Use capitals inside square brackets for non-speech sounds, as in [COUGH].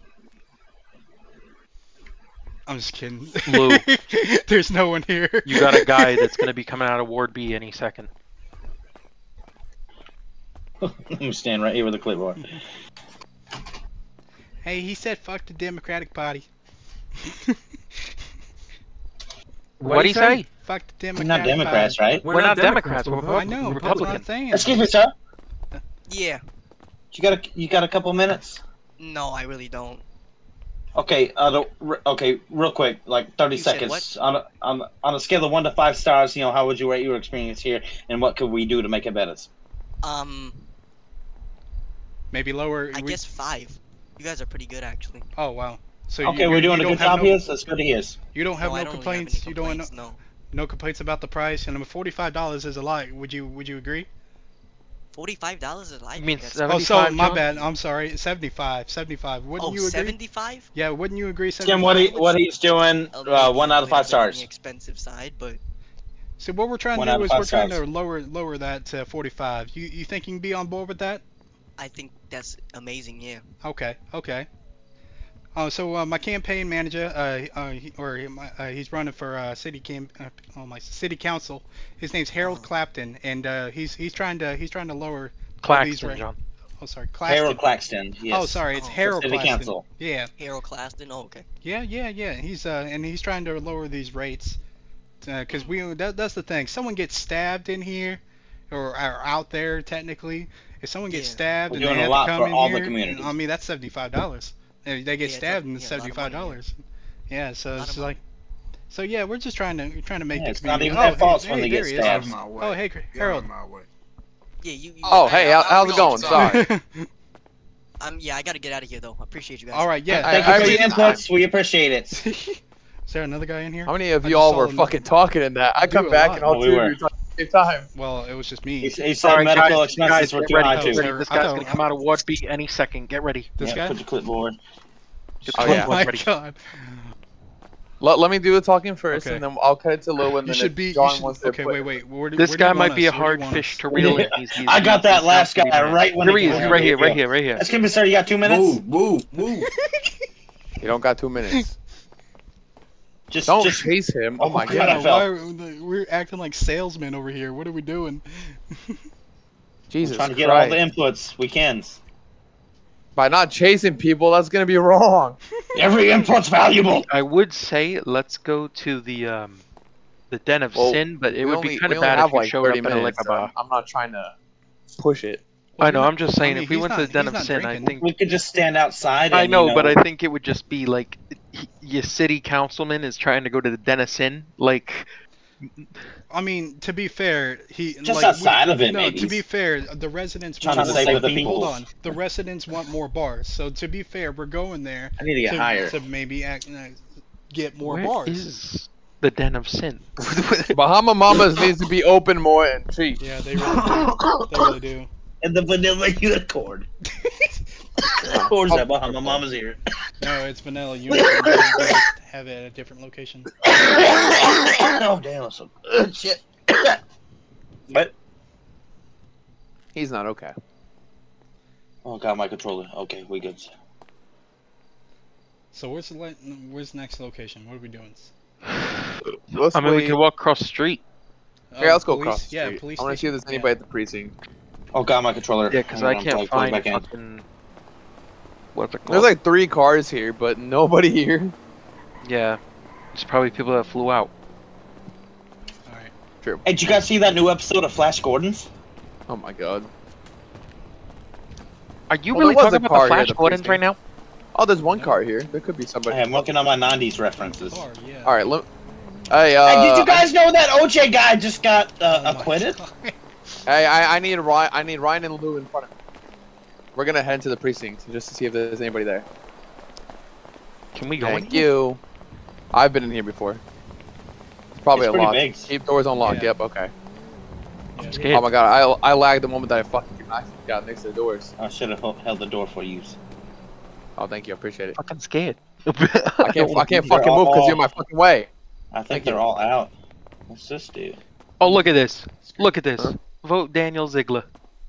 I'm just kidding. Lou. [LAUGHS] There's no one here. You got a guy that's going to be coming out of Ward B any second. [LAUGHS] I'm standing right here with [LAUGHS] a clipboard. [LAUGHS] Hey, he said fuck the Democratic Party. [LAUGHS] What do you say? fuck the We're Democratic not Democrats, right? We're not Democrats, we're Party. I know. but That's what I'm Republicans. saying. Excuse me, sir. Yeah. You got a you got a couple minutes? No, I really don't. Okay, uh, the, re- okay, real quick, like thirty You said seconds. On a, on a- on a scale of one to five stars, you know, how would you rate your experience here, and what could we do to make it better? Um, Maybe lower. I we- guess five. You guys are pretty good, actually. Oh wow. So you- Okay, you- we're doing you a don't good have job no, here. So it's good to hear. You don't have no, no, I don't really complaints. have any You don't have no, complaints, no. no complaints about the price, and I'm forty-five dollars is a lot. Would you Would you agree? Forty-five dollars is like. You mean that's- seven- Oh, so 75, my John? bad. I'm sorry. Seventy-five. Seventy-five. Wouldn't oh, you agree? 75? Yeah. Wouldn't you agree? Jim, Seventy-five. what he, what he's doing? A Uh, little one out of bit five on The stars. expensive side, but So what we're trying One to out do of is five we're trying to stars. lower lower that to 45. You you think you can be on board with that? I think that's amazing. Yeah. Okay, okay. Uh, so uh, my campaign manager, uh, uh, he, or he- my, uh, he's running for uh, city cam, uh, oh my city council. His name's Harold Oh. Clapton, and uh, he's he's trying to he's trying to lower. Please, Claxton, Ray. John. Oh sorry, Clapton. Harold Claxton. Yes. Oh sorry, it's Oh, for Harold City Clapton. Council. Yeah, Harold Claston. Oh, okay. yeah, yeah, yeah. He's uh, and he's trying to lower these rates, because we that, that's the thing. Someone gets stabbed in here, or, or out there technically. If someone gets Yeah. stabbed We're and they doing a have lot to come for in all the here, and, communities. I mean that's seventy-five dollars. They they get Yeah, it's a- stabbed and yeah, it's a lot of money, seventy-five dollars. Yeah, so Lot of it's like, so yeah, we're just trying to trying to make Yeah, the it's not community. even oh, their hey, fault hey, when they there get he Out is. of stabbed. my way. Oh hey, Get out of Harold. my way. Yeah. You. you Oh, hey, how- I'm how's it really going? [LAUGHS] Sorry. Um. Yeah, I gotta get out of here though. I appreciate you guys. All right, yeah. Thank I- I you for your really- inputs. We appreciate [LAUGHS] it. is there another guy in here? How many of I you just all saw were them. fucking talking in that? I We come were back live. and all Oh, we two were. of you talking at the same time. Well, it was just me. He, This he said Sorry, medical guys, expenses guys, were get too high ready. to- too. Get ready. This guy's Oh, going to I- come out of Ward B any second. Get ready. Yeah, guy. put your clipboard. Get [LAUGHS] Oh, the yeah. my ready. god. Let, let me do the talking first, Okay. and then I'll cut it to Lou, and You then should if be. You John should, wants to okay, put- wait, wait. Where do, This where do you guy want might be a us? Where do you hard want [LAUGHS] fish us? to reel in. Yeah. He's, he's, [LAUGHS] I got that he's last not guy gonna be right when there he he is. came He's out. right here, right here, right here. Excuse me, sir. You got two minutes. Move, move, move. You don't got two minutes. Just, [LAUGHS] Don't just chase him. Oh my Oh, Yeah, God. NFL. god. why are, we- we're acting like salesmen over here. What are we doing? Jesus trying to Christ. get all the inputs we can. By not chasing people, that's gonna be wrong. Every input's valuable. I would say let's go to the um, the Den of Well, Sin, but it We would only- be kind we of only bad have if you like showed up 30 in a, like minutes, uh, a. so I'm not trying to push it. I know. I'm just saying, mean, if we he's went to not- the Den he's of not Sin, I drinking. think We could just stand outside. I and, know, you but I think it would just be like y- your city councilman is trying to go to the Denison. Like, I mean, to be fair, he just like, we- outside of it. No, maybe. to be fair, the residents Trying want to more save the bars. people. Hold on, the residents want more bars. So to be fair, we're going there I need to get to, higher. to maybe act, uh, get more where bars. is the Den of Sin? [LAUGHS] Bahama Mamas needs to be open more and cheap. Yeah, they really do. they really do. and the vanilla [LAUGHS] [LAUGHS] unicorn. of course, Oh. that behind my [COUGHS] mama's ear. No, it's vanilla [LAUGHS] unicorn. they just have it at a different location. oh damn! That's some uh, good shit. what? He's not okay. Oh god, my controller. Okay, we good. So where's the li- where's the next location? What are we doing? Let's I mean, we wait. can walk across the street. Here, Oh, let's go police- across. The yeah, street. police. I want to see if station. there's Yeah. anybody at the precinct. Oh god, my controller. Yeah, because Hang I on, I'm can't plugged find back in. fucking. What's it There's called? like three cars here, but nobody [LAUGHS] here. yeah, it's probably people that flew out. All right. Hey, did you guys see that new episode of Flash Gordon's? Oh my god. Are you Well, really there was talking a about car the here Flash at the Gordons right now? Oh, there's one car here. There could be somebody. Hey, I'm working on my '90s references. Car, yeah. All right, look. Hey, uh, hey, did you guys know that OJ guy just got uh, Oh my acquitted? God. hey, I, I need Ryan. I need Ryan and Lou in front of me. We're gonna head to the precinct just to see if there's anybody there. Can we go in? Thank you. I've been in here before. It's probably It's pretty unlocked. big. Keep doors unlocked. Yeah. Yep. Okay. Yeah. Scared. Oh my god, I I lagged the moment that I fucking I got next to the doors. I should have held the door for you. Oh, thank you. I appreciate it. fucking scared. [LAUGHS] [LAUGHS] [LAUGHS] I can't I can't They're fucking move all- because you're in my fucking way. I think Thank they're you. all out. What's this dude? oh, look at this. Look at this. Huh? Vote Daniel Ziegler. [LAUGHS]